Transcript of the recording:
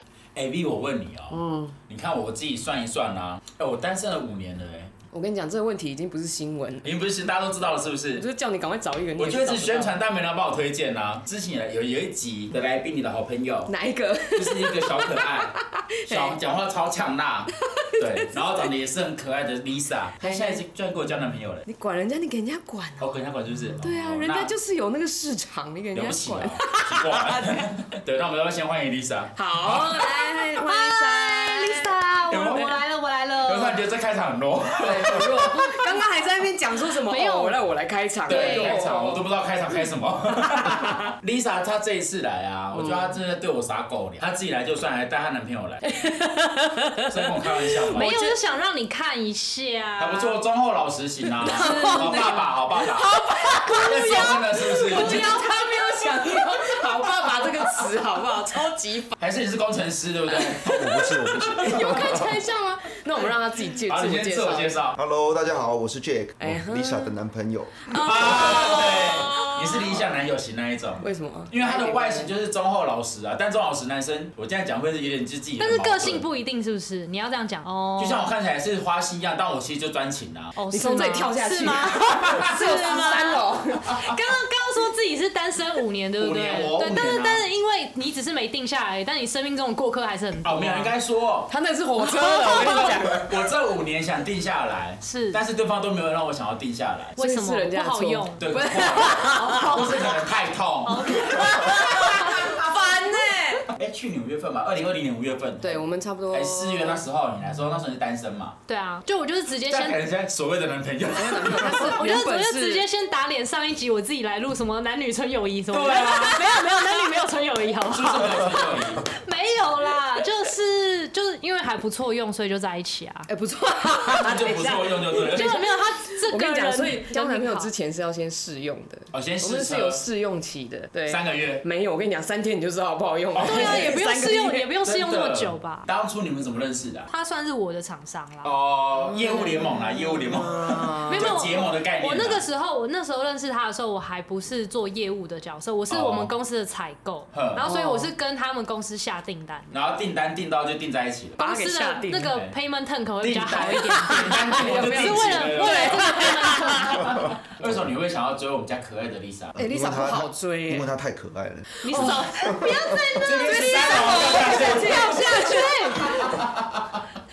哎、v 我问你哦、嗯，你看我自己算一算啊，哎、我单身了五年了、哎，我跟你讲，这个问题已经不是新闻了，已经不是大家都知道了，是不？我就是是叫你赶快找一个。你也我就一找直不到宣传，但没人帮我推荐啊。之前有有一集的来宾，你的好朋友，哪一个？ 就是一个小可爱，小讲话超呛 辣，对，然后长得也是很可爱的 Lisa，她现在是居然给我交男朋友了。你管人家，你给人家管啊？哦，跟他管是不是？对啊，哦人家那就是有那个市场，你给了人不家起了管。，奇怪。 对，那我们要不要先欢迎 Lisa？好，来，欢迎 Lisa，Lisa，啊有没有我我来了，我来我突然了。觉得这开场很 low，对，很弱。刚刚还在那边讲说什么？没有哦我来我来开场。对，对开场我都不知道开场开什么。Lisa 她这一次来啊，我觉得她真的对我撒狗粮，她自己来就算，还带她男朋友来，真跟我开玩笑吗没？有，啊我就想让你看一下。还不错，忠厚老实型啊，好爸爸，好爸爸，好爸爸，结婚了是不不是？要，他没有想到“好爸爸”这个词，好不好？超级烦。还是你是工程师对不对？我不是，我不是。有看起来像吗？那我们让他自己 介好，自你我先介自我绍。介绍。 Hello，大家好，我是 Jack，哎我 Lisa 的男朋友。啊，对，你是理想男友型那一种。为什哦么？因为他的外形就是忠厚老实啊，但忠厚老实男生，我这样讲会是有点自己，但是个性，不一定，是不是？你要这样讲哦。就像我看起来是花心一样，但我其实就专情啊。哦，你从是吗这里跳下去 是吗？只有十三楼。刚刚刚说自己是单身五年，对不对？五年哦对，但五年是啊但是因为你只是没定下来，但你生命中的过客还是很多啊。哦，没有，应该说，他那是火车了，我跟你讲。我这五年想定下来，是但是对方都没有让我想要定下来，为什所以么是人家的不好错用？对，不好，或是可能太痛。烦呢、哎，去年五月份吧，二零二零年五月份，对，我们差不多。哎，四月那时候你来说，那时候你是单身嘛，对啊，就我就是直接但可先。能现在所谓的男朋友，我我就我就直接先打脸上一集，我自己来录什么男女纯友谊什么的，对啊 没有没有男女没有纯友谊，好不是好不？是没有朋友谊？没有啦，就是就是因为还不错用，所以就在一起啊。哎、不错。那就不错用就对结了。果啊没有他这我个跟你讲，人，所以交男朋友之前，前是要先试用的，哦，先我试们是车有试用期的，对，三个月。没有，我跟你讲，三天你就知道好不好用了。对对 啊，也不用试用，也不用试用这真的么久吧。嗯当初你们怎么认识的啊？他算是我的厂商啦。哦，业务联盟啦，业务联盟，没有没有就结盟的概念啊。我那个时候，我那时候认识他的时候，我还不是做业务的角色，我是我们公司的采购，哦然后所以我是跟他们公司下订单，然后订单订到就订在一起了，把公它给司下的定 那个对 payment term 可能会比订较单好一点，订单订我就订是起为了了。为了这哦个 payment term，为什么你会想要追我们家可爱的 Lisa？哎、l i s a 不好追、因为欸，他太可爱了。你是说这边是三楼，掉下哎去。